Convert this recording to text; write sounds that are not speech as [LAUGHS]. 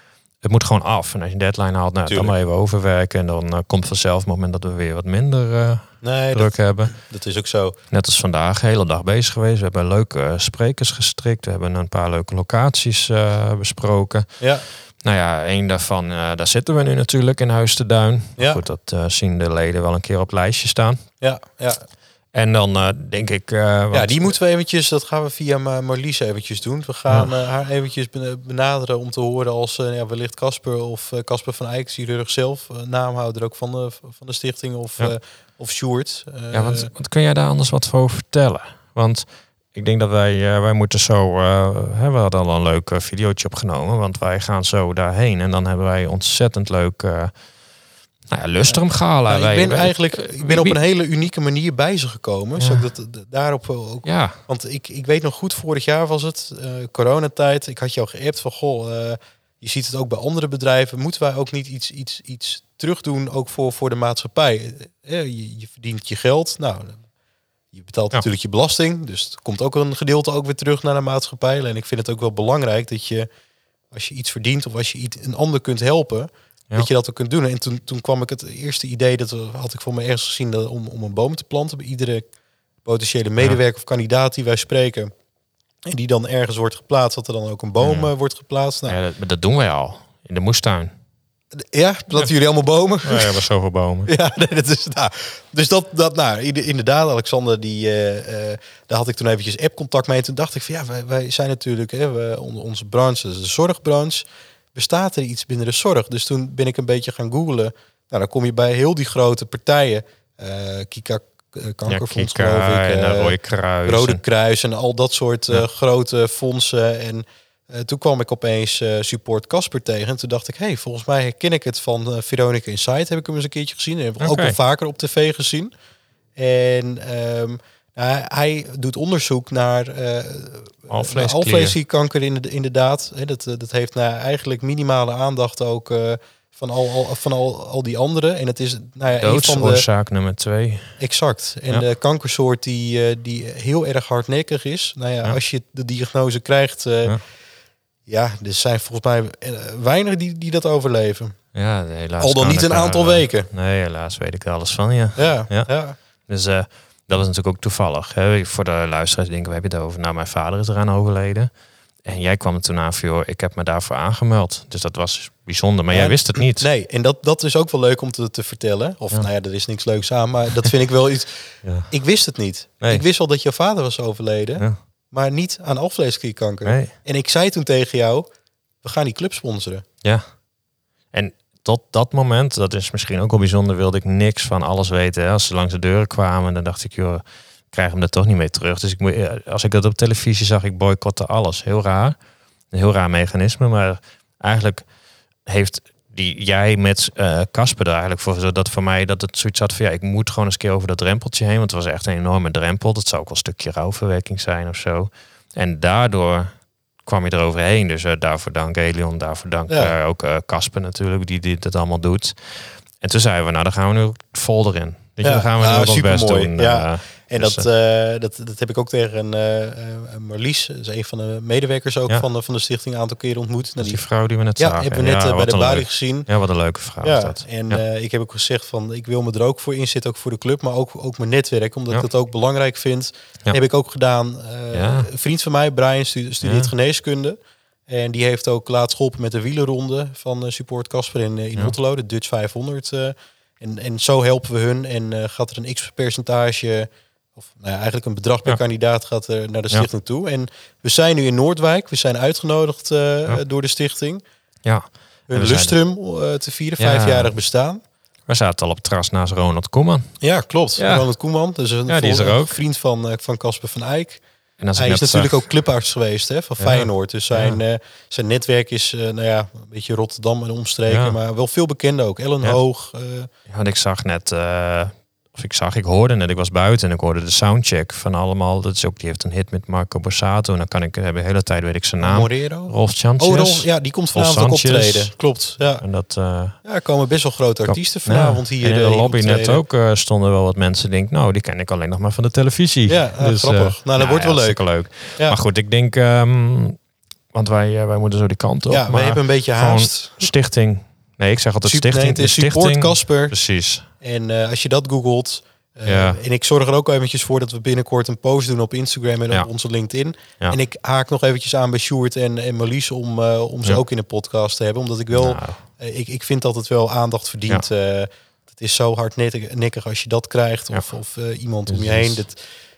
het moet gewoon af. En als je een deadline haalt, nou, dan Tuurlijk. maar even overwerken. En dan eh, komt vanzelf het moment dat we weer wat minder eh, Nee, dat, druk hebben. dat is ook zo. Net als vandaag, de hele dag bezig geweest. We hebben leuke eh, sprekers gestrikt. We hebben een paar leuke locaties eh, besproken. Ja. Nou ja, één daarvan, eh, daar zitten we nu natuurlijk in Huis de Duin. Ja. Goed, dat eh, zien de leden wel een keer op het lijstje staan. Ja, ja. En dan eh, denk ik... eh, ja, want- die moeten we eventjes, dat gaan we via Ma- Marlies eventjes doen. We gaan eh, haar eventjes ben- benaderen om te horen als eh, ja, wellicht Casper of eh, Casper van Eyck, chirurg zelf, eh, naamhouder ook van de, van de stichting of, Ja. eh, of Sjoerd. Eh, Ja, want, want kun jij daar anders wat voor vertellen? Want ik denk dat wij, eh, wij moeten zo... eh, hè, we hadden al een leuk eh, videootje opgenomen. Want wij gaan zo daarheen. En dan hebben wij ontzettend leuk... eh nou ja, lustrumgala. nou, Wij- ik ben wij- eigenlijk ik ben op wie- een hele unieke manier bij ze gekomen. Ja. Zodat dat, dat- daarop eh, ook Ja, Want ik, ik weet nog goed, vorig jaar was het, eh, coronatijd. Ik had jou geappt van, goh, eh, je ziet het ook bij andere bedrijven. Moeten wij ook niet iets, iets, iets terugdoen, ook voor, voor de maatschappij? Eh, je, je verdient je geld. Nou, je betaalt Ja. natuurlijk je belasting. Dus het komt ook een gedeelte ook weer terug naar de maatschappij. En ik vind het ook wel belangrijk dat je, als je iets verdient of als je iets, een ander kunt helpen... Ja. Dat je dat ook kunt doen. En toen, toen kwam ik het eerste idee, dat we- had ik voor me ergens gezien, dat, om, om een boom te planten bij iedere potentiële medewerker of kandidaat die wij spreken. En die dan ergens wordt geplaatst, dat er dan ook een boom Ja. eh, wordt geplaatst. Nou, ja, dat, dat doen wij al. In de moestuin. d- ja, planten jullie allemaal bomen? We hebben zoveel bomen. [LAUGHS] Ja, nee, dat is, nou, dus dat, dat, nou, ieder- inderdaad, Alexander, die, eh, eh, daar had ik toen eventjes app-contact mee. Toen dacht ik van, ja, wij, wij zijn natuurlijk, hè, we, on- onze branche, dat is de zorgbranche, bestaat er iets binnen de zorg? Dus toen ben ik een beetje gaan googlen. Nou, dan kom je bij heel die grote partijen, eh, Kika eh, Kankerfonds, Kika geloof ik. en eh, eh, Rode Kruis. Rode en- Kruis en al dat soort eh, Ja. grote fondsen. En eh, toen kwam ik opeens eh, Support Casper tegen. En toen dacht ik, hey, volgens mij herken ik het van eh, Veronica Insight. Heb ik hem eens een keertje gezien. En heb ik ook Oké. wel vaker op tv gezien. En ehm, nou, hij doet onderzoek naar eh Alvleesklier. nou, alvleesklierkanker in inderdaad. Hè, dat, eh, dat heeft nou eigenlijk minimale aandacht ook eh, van, al, al, van al, al die anderen. En het is nou ja, een van de... Doodsoorzaak nummer twee. Exact. En Ja. de kankersoort die, eh, die heel erg hardnekkig is. Nou ja, Ja. als je de diagnose krijgt, eh, Ja. ja. er zijn volgens mij eh, weinig die, die dat overleven. Ja, helaas. Al dan kan niet ik een daar, aantal eh, weken. Nee, helaas weet ik er alles van, ja. Ja, Ja. ja. Dus eh, dat was natuurlijk ook toevallig. Hè. Voor de luisteraars denken, we hebben het over. Nou, mijn vader is eraan overleden. En jij kwam er toen aan van, joh, ik heb me daarvoor aangemeld. Dus dat was bijzonder. Maar Ja, jij wist het niet. Nee, en dat, dat is ook wel leuk om te, te vertellen. Of Ja. nou ja, er is niks leuks aan, maar dat vind ik wel iets. [LAUGHS] Ja. Ik wist het niet. Nee. Ik wist wel dat jouw vader was overleden, Ja. maar niet aan alvleesklierkanker. Nee. En ik zei toen tegen jou, we gaan die club sponsoren. Ja. En tot dat moment, dat is misschien ook wel bijzonder, wilde ik niks van alles weten. Hè. Als ze langs de deuren kwamen, dan dacht ik, joh, ik krijg hem er toch niet mee terug. Dus ik, moet- ja, als ik dat op televisie zag, ik boycotte alles. Heel raar. Een heel raar mechanisme, maar eigenlijk heeft die, jij met eh, Casper er eigenlijk voor gezorgd dat voor mij dat het zoiets had van ja, ik moet gewoon eens een keer over dat drempeltje heen, want het was echt een enorme drempel. Dat zou ook wel een stukje rouwverwerking zijn of zo. En daardoor kwam je eroverheen. Dus eh, daarvoor dank Elion, daarvoor dank Ja. eh, ook eh, Casper natuurlijk, die dit het allemaal doet. En toen zeiden we, nou dan gaan we nu ook het folder in. Weet Ja, je, dan gaan we nu nou, ook ons best supermooi, doen. ja. eh, En Dus, dat, eh, dat, dat heb ik ook tegen eh, eh, Marlies, dat is een van de medewerkers ook Ja. van, de, van de stichting, een aantal keren ontmoet. dat Nou, is die, die vrouw die we net ja, zagen. hebben we net eh, wat bij de een balie leuk- gezien. Ja, wat een leuke vrouw is Ja, dat. en Ja. eh, ik heb ook gezegd van ik wil me er ook voor inzetten, ook voor de club, maar ook, ook mijn netwerk, omdat Ja. ik dat ook belangrijk vind. Ja. Heb ik ook gedaan. Eh, Ja. Een vriend van mij, Brian, stu- studeert Ja. geneeskunde. En die heeft ook laatst geholpen met de wielerronde van eh, Support Casper in, eh, in Ja. Otterlo, de Dutch 500. eh. en, en zo helpen we hun en eh, gaat er een x-percentage of nou ja, eigenlijk een bedrag per Ja. kandidaat gaat er naar de Ja. stichting toe. En we zijn nu in Noordwijk. We zijn uitgenodigd eh, Ja. door de stichting. Ja. Hun we zijn lustrum eh, te vieren, Ja. vijfjarig bestaan. We zaten al op het terras naast Ronald Koeman. Ja, klopt. Ja. Ronald Koeman, dus een Ja, die is er voor- ook. vriend van eh, van Casper van Eyck. En als ik Hij is net natuurlijk zag- ook clubarts geweest hè, van Ja. Feyenoord. Dus zijn, eh, zijn netwerk is eh, nou ja, een beetje Rotterdam en omstreken. Ja. Maar wel veel bekend ook. Ellen Ja. Hoog. eh, Ja, want ik zag net, eh, of ik zag, ik hoorde net, ik was buiten en ik hoorde de soundcheck van allemaal. Dat is ook, die heeft een hit met Marco Borsato. En dan kan ik, eh, de hele tijd weet ik zijn naam. Morero. Rolf Chantjes. Oh, Rolf, ja, die komt vanavond ook Sanchez. optreden. Klopt, ja. En dat, eh, Ja, er komen best wel grote artiesten ja. vanavond hier. En in eh, de hier lobby net optreden. ook eh, stonden wel wat mensen. Denk, nou, die ken ik alleen nog maar van de televisie. Ja, ah, eh, grappig. Nou, dat wordt wel hartstikke leuk. Ja. Maar goed, ik denk, ehm, want wij, eh, wij moeten zo die kant op. Ja, we maar hebben een beetje gewoon haast. Stichting. Nee, ik zeg altijd Sup- nee, stichting. het de is support stichting. Casper. Precies. En eh, als je dat googelt... eh, Ja. En ik zorg er ook eventjes voor dat we binnenkort een post doen op Instagram en Ja. op onze LinkedIn. Ja. En ik haak nog eventjes aan bij Sjoerd en, en Marlies om, eh, om ze Ja. ook in de podcast te hebben. Omdat ik wel, Nou, eh, ik, ik vind dat het wel aandacht verdient. Eh, het is zo hardnekkig als je dat krijgt Ja. of, of eh, iemand om je Precies. heen. Dat,